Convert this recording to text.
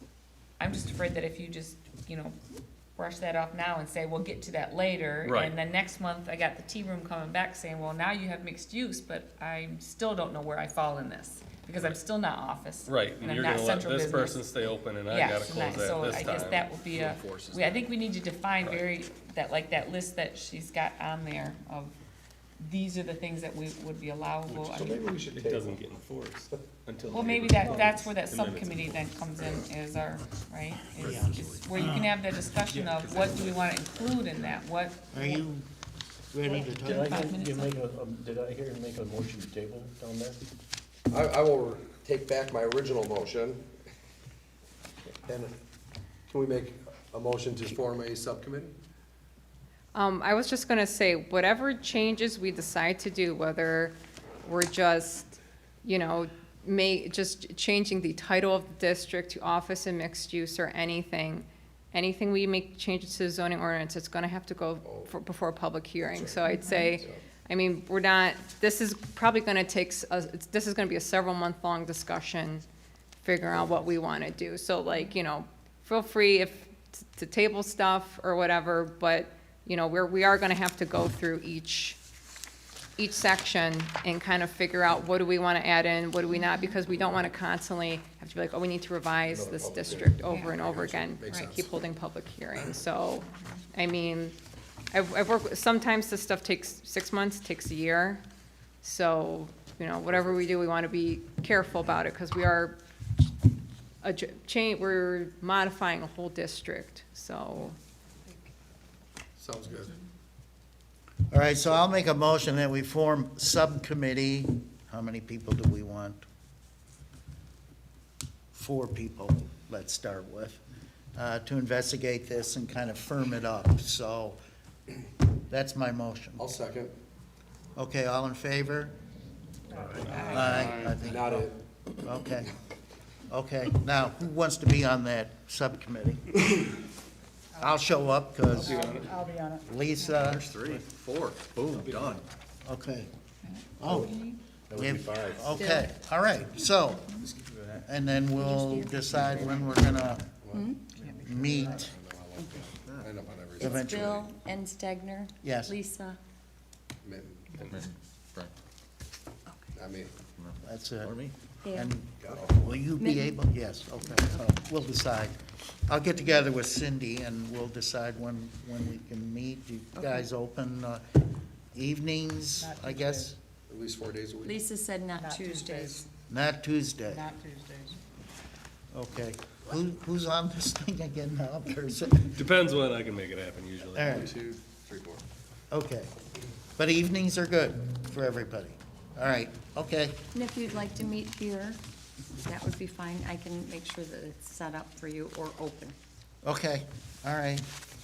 I'm just afraid that if you just, you know, brush that off now and say, we'll get to that later. Right. And then next month, I got the tea room coming back saying, well, now you have mixed use, but I still don't know where I fall in this. Because I'm still not office. Right, And and I'm you're not gonna let central this business. person stay open and I Yeah, gotta so close that- so I that guess this time. that will be a, Enforces we, I think we need to define Right. very, that, like, that list that she's got on there of, these are the things that we, would be allowable. I So mean, maybe we should It doesn't table. get enforced until. Well, the maybe neighbor that, complains, that's where that and then it's subcommittee then comes in, is our, right? Is- Yeah. is Where you can have the discussion of what do we wanna include in that, what, Are you ready to Did talk? I Five hear minutes you make a, um, did I hear you make a motion to table down there? I, I will take back my original motion. And can we make a motion to form a subcommittee? Um, I was just gonna say, whatever changes we decide to do, whether we're just, you know, may, just changing the title of the district to office and mixed use or anything, anything we make changes to the zoning ordinance, it's gonna have to go for, before a public hearing. So I'd say, I mean, we're not, this is probably gonna take, s- a- it's- this is gonna be a several-month-long discussion, figuring out what we wanna do. So like, you know, feel free if, to table stuff or whatever, but, you know, we're, we are gonna have to go through each, each section and kind of figure out what do we wanna add in, what do we not, because we don't wanna constantly have to be like, oh, we need to revise this district over and over again. Makes Right, sense. Keep holding public hearings, so, I mean, I've, I've worked, with- sometimes this stuff takes six months, takes a year. So, you know, whatever we do, we wanna be careful about it, cause we are a ch- change, we're modifying a whole district, so. Sounds good. All right, so I'll make a motion that we form subcommittee. How many people do we want? Four people, let's start with, uh, to investigate this and kind of firm it up. So that's my motion. I'll second. Okay, all in favor? Aye. I think- Not it. Okay, okay. Now, who wants to be on that subcommittee? I'll show up, because I'll be on it. Lisa, Three, four, boom, done. okay. Oh, That would be If- five. okay, all right, so, and then we'll decide when we're gonna Hmm? meet I end up on every. Eventually. Bill and Stegner? Yes. Lisa? I mean, That's it. Or me. Yeah. And will you be able, yes, okay, so we'll decide. I'll get together with Cindy and we'll decide when, when we can meet. You guys open uh, evenings, Not I guess? at least four days a week. Lisa said not Not Tuesdays. Not Tuesday, Not Tuesdays. okay. Who, who's on this thing again now, person? Depends when I can make it happen usually. All One, right, two, three, four. okay. But evenings are good for everybody. All right, okay, And if you'd like to meet here, that would be fine. I can make sure that it's set up for you or open. okay, all right.